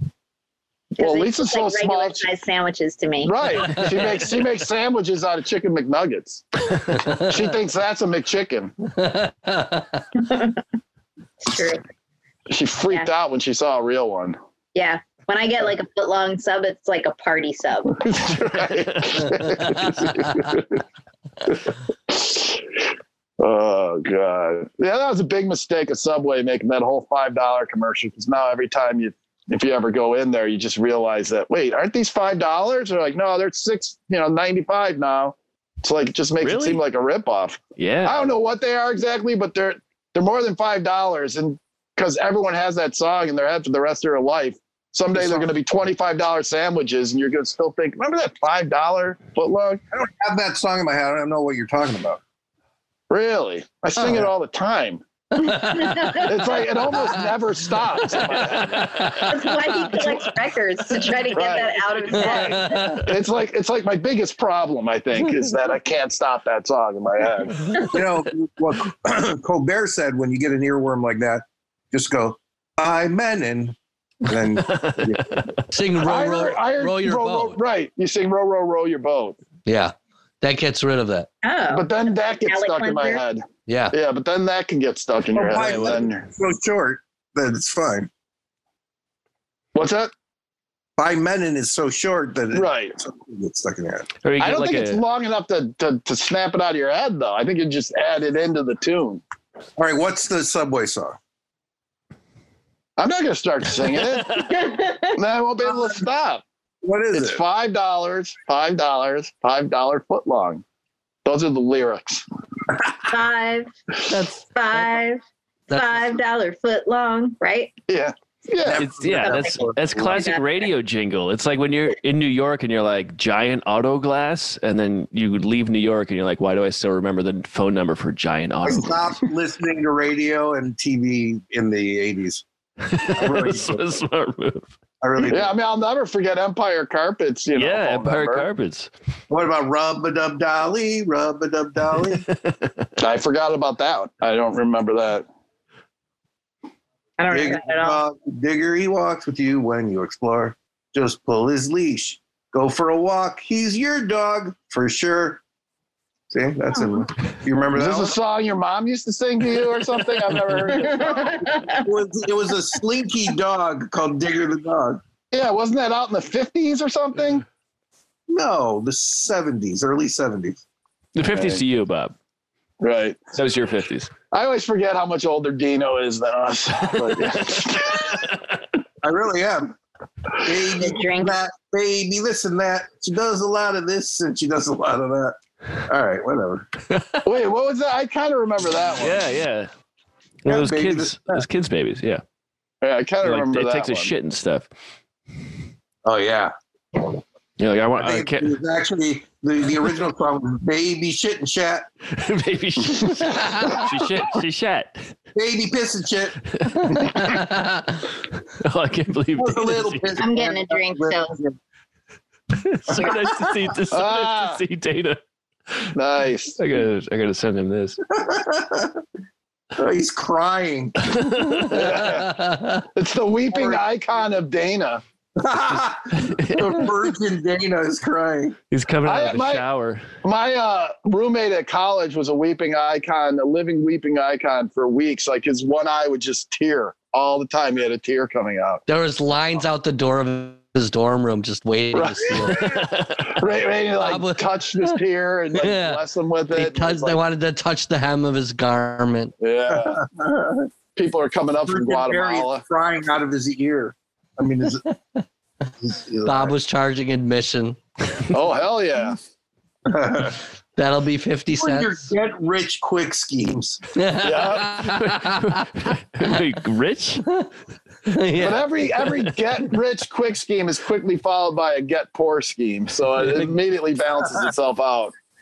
Well, They Lisa's look so like small. Regular sized sandwiches to me. Right. She makes she makes sandwiches out of chicken McNuggets. She thinks that's a McChicken. It's true. She freaked out when she saw a real one. Yeah. When I get like a foot long sub, it's like a party sub. Oh god. Yeah, that was a big mistake of Subway making that whole five dollar commercial because now every time you if you ever go in there, you just realize that wait, aren't these five dollars? They're like, no, they're six, you know, ninety five now. It's like it just makes it Really? seem like a ripoff. I Yeah. don't know what they are exactly, but they're they're more than five dollars and because everyone has that song in their head for the rest of their life. Someday they're gonna be twenty five dollar sandwiches and you're gonna still think, remember that five dollar footlong? I don't have that song in my head. I don't know what you're talking about. Really? I sing Oh. Uh-huh. it all the time. It's like it almost never stops. That's why he collects records to try to get Right. that out of his head. It's like it's like my biggest problem, I think, is that I can't stop that song in my head. You know what Colbert said when you get an earworm like that, just go, "I Menon," and then Sing row, I row, heard- I heard row your row, row- boat. right. You sing row, row, row your boat. Yeah, that gets rid of that. Oh. But then that gets Palate stuck in my cleanser? head. Yeah, Yeah, but then that can get stuck in your Oh, head. why- and then- so short that it's fine. what's that? by Menon is so short that it Right. gets stuck in your head. Or you I get don't like think a, it's long enough to, to, to snap it out of your head, though. I think you just add it into the tune. All right, what's the subway song? I'm not going to start singing it. then I won't be able to stop. What is It's it? five dollars, five dollars, five dollar foot long. Those are the lyrics. Five, That's five, that's five dollar foot long, right? Yeah, yeah. it's yeah, that's that's classic radio jingle. It's like when you're in New York and you're like Giant Auto Glass, and then you leave New York and you're like, why do I still remember the phone number for Giant I Auto? Glass? stopped listening to radio and TV in the 80s. really- It's a smart move. I really did. Yeah, I mean, I'll never forget Empire Carpets. You know, yeah, phone Empire number. Carpets. What about Rub a Dub Dolly? Rub a Dub Dolly? I forgot about that. One. I don't remember that. I don't Digger, remember that at all. walk- digger, he walks with you when you explore. Just pull his leash. Go for a walk. He's your dog for sure. See, that's it. Oh. You remember Is that? this a one? song your mom used to sing to you or something? I've never heard. It. It was, it was a slinky dog called Digger the dog. Yeah, wasn't that out in the fifties or something? No, the 70s, early 70s. The fifties to you, Bob. Right. That was your fifties. I always forget how much older Dino is than us. But, yeah. I really am. The Baby, drink. that, baby, listen that. She does a lot of this and she does a lot of that. All right, whatever. Wait, what was that? I kind of remember that one. Yeah, yeah. One Yeah, of those baby, kids, this- those kids' babies. Yeah, Yeah, I kind of like remember they that takes a one. shit and stuff. Oh, yeah. You're like, I want, I Baby, can't, it was actually the, the original song was baby shit and chat baby. She, she shit. She shat. baby piss and shit that's- Oh, I can't believe It was a Dana's little here. piss I'm getting a drink, so so nice to see. So nice to see Dana. Nice. I gotta, I gotta send him this. oh, he's crying It's the weeping icon of Dana. the virgin dana is crying He's coming out I- of the my- shower. My uh, roommate at college was a weeping icon, a living weeping icon for weeks. Like his one eye would just tear all the time. He had a tear coming out. there was lines out the door of his dorm room just waiting to see him. Right, right. He, Bob was- like touched his tear and like, Yeah. bless him with They, it. touched, they wanted to touch the hem of his garment. yeah. People are coming up from Virgin Mary is Guatemala. crying out of his ear i mean is it, is it- Bob was charging admission. Oh hell yeah! That'll be 50 What are your cents. get rich quick schemes yeah. Wait, Rich? But every every get rich quick scheme is quickly followed by a get poor scheme, so it immediately balances itself out.